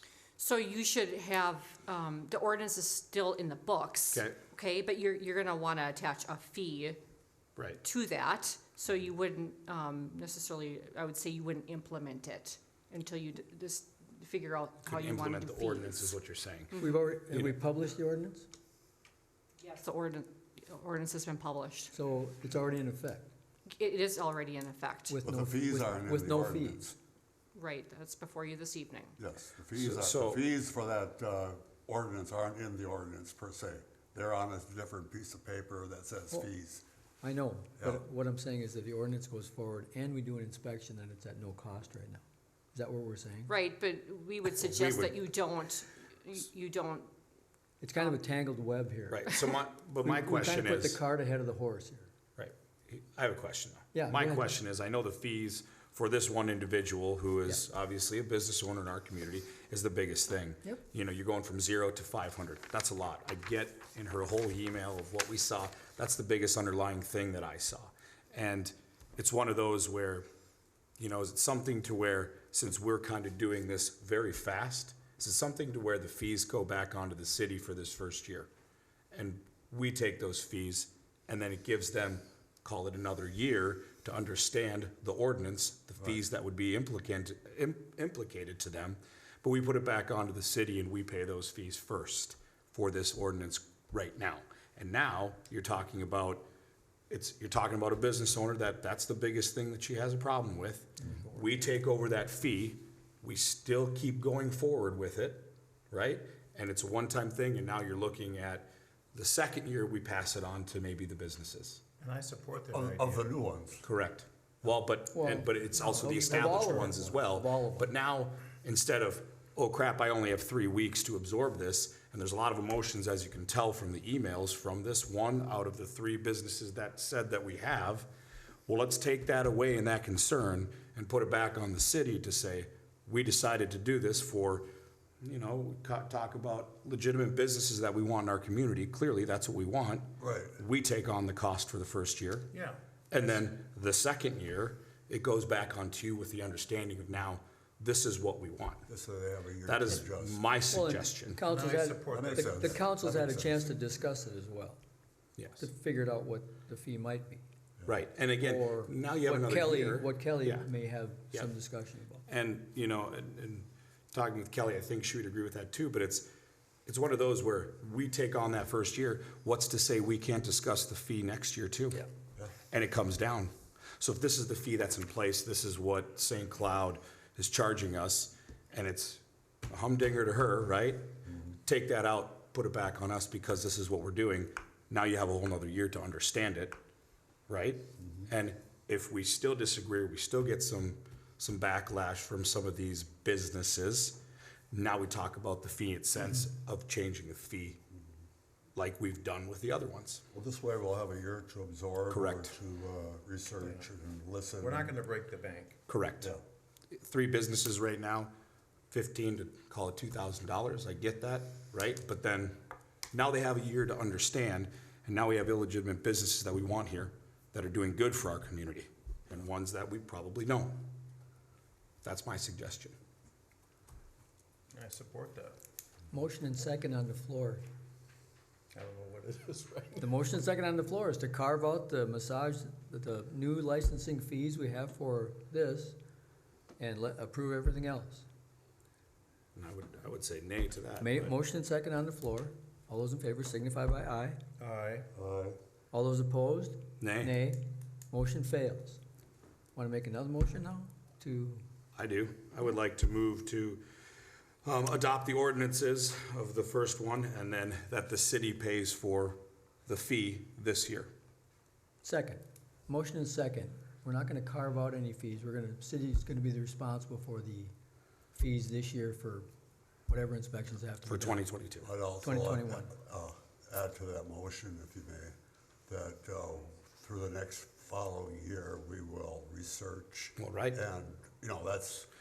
So you should have, um, the ordinance is still in the books. Okay. Okay, but you're, you're gonna wanna attach a fee Right. to that, so you wouldn't, um, necessarily, I would say you wouldn't implement it until you d- just figure out how Could you wanna implement do the fees. ordinance is what you're saying. Mm-hmm. We've already, have You we published the ordinance? Yes, the ordinance, ordinance has been published. So it's already in effect It is already in effect, with But no. the fees with- aren't in With the no ordinance. fees. right, that's before you this evening. Yes, the fees, So- are- the fees for that uh, ordinance aren't in the ordinance per se. They're on a different piece of paper that says Well- fees. I know, Yeah. but what I'm saying is if the ordinance goes forward and we do an inspection, then it's at no cost right now. Is that what we're saying? Right, but we would suggest would- that you don't, you- you don't, It's kind of a tangled web here. Right, so my, but We- my we kinda question Put the is, cart ahead of the horse here. right, I have a question. Yeah, My go ahead. question is, I know the fees for this one individual who is obviously a business owner in our community is the biggest thing. Yep. You know, you're going from zero to five hundred, that's a lot. I get in her whole email of what we saw, that's the biggest underlying thing that I saw. And it's one of those where You know, is it something to where, since we're kind of doing this very fast, is it something to where the fees go back onto the city for this first year? And we take those fees, and then it gives them, call it another year, to understand the ordinance, the fees that would be implicant, im- implicated to them. But we put it back onto the city and we pay those fees first for this ordinance right now. And now, you're talking about it's, you're talking about a business owner that, that's the biggest thing that she has a problem with. We take over that fee, we still keep going forward with it, right? And it's a one-time thing, and now you're looking at the second year, we pass it on to maybe the businesses. And I support that Of, idea. of the new ones, Correct. Well, but, and, but it's also the Well, established of all of ones them. as Of all of well. them. But now, instead of, oh crap, I only have three weeks to absorb this, and there's a lot of emotions, as you can tell from the emails, from this one out of the three businesses that said that we have. Well, let's take that away and that concern and put it back on the city to say, we decided to do this for, you know, we ca- talk about legitimate businesses that we want in our community. Clearly, that's what we want. Right. We take on the cost for the first year. Yeah. And then the second year, it goes back on to you with the understanding of now, this is what we want. just so they have a year That to is adjust. my Well, and suggestion. Council's I had, support the- that. That makes the sense. council's That had a makes chance to discuss it as well, Yes, to figure out what the fee might be. right. And again, or now you have what another Kelly- year. What Kelly Yeah. may have Yeah. some discussion about. And, you know, and, and talking with Kelly, I think she would agree with that too, but it's, it's one of those where we take on that first year, what's to say we can't discuss the fee next year too? Yeah. And it comes down. So if this is the fee that's in place, this is what St. Cloud is charging us, and it's a humdinger to her, right? Take that out, put it back on us because this is what we're doing. Now you have a whole nother year to understand it right? And if we still disagree, we still get some, some backlash from some of these businesses. Now we talk about the fee in sense of changing the fee like we've done with the other ones. Well, this way we'll have a year to absorb. Correct. Or to uh, research and listen. We're not gonna break the bank. Correct. Three businesses right now, fifteen to call it two thousand dollars, I get that, right? But then, now they have a year to understand, and now we have illegitimate businesses that we want here that are doing good for our community, and ones that we probably don't. That's my suggestion. I support that. Motion and second on the floor. I don't know what it is right The motion and second on the floor is to carve out the massage, the- the new licensing fees we have for this and let, approve everything else. And I would, I would say nay to that. Ma- but- motion and second on the floor. All those in favor signify by aye. now. Aye. Uh, All those opposed? Nay, Nay. Motion fails. Want to make another motion now to, I do. I would like to move to um, adopt the ordinances of the first one and then that the city pays for the fee this year. second? Motion and second. We're not going to carve out any fees. We're going to, city's going to be the responsible for the fees this year for whatever inspections have to be For done. 2022. I'd also like 2021. to uh, add to that motion, if you may, that uh, through the next following year, we will research. Well, right. And, you know, that's,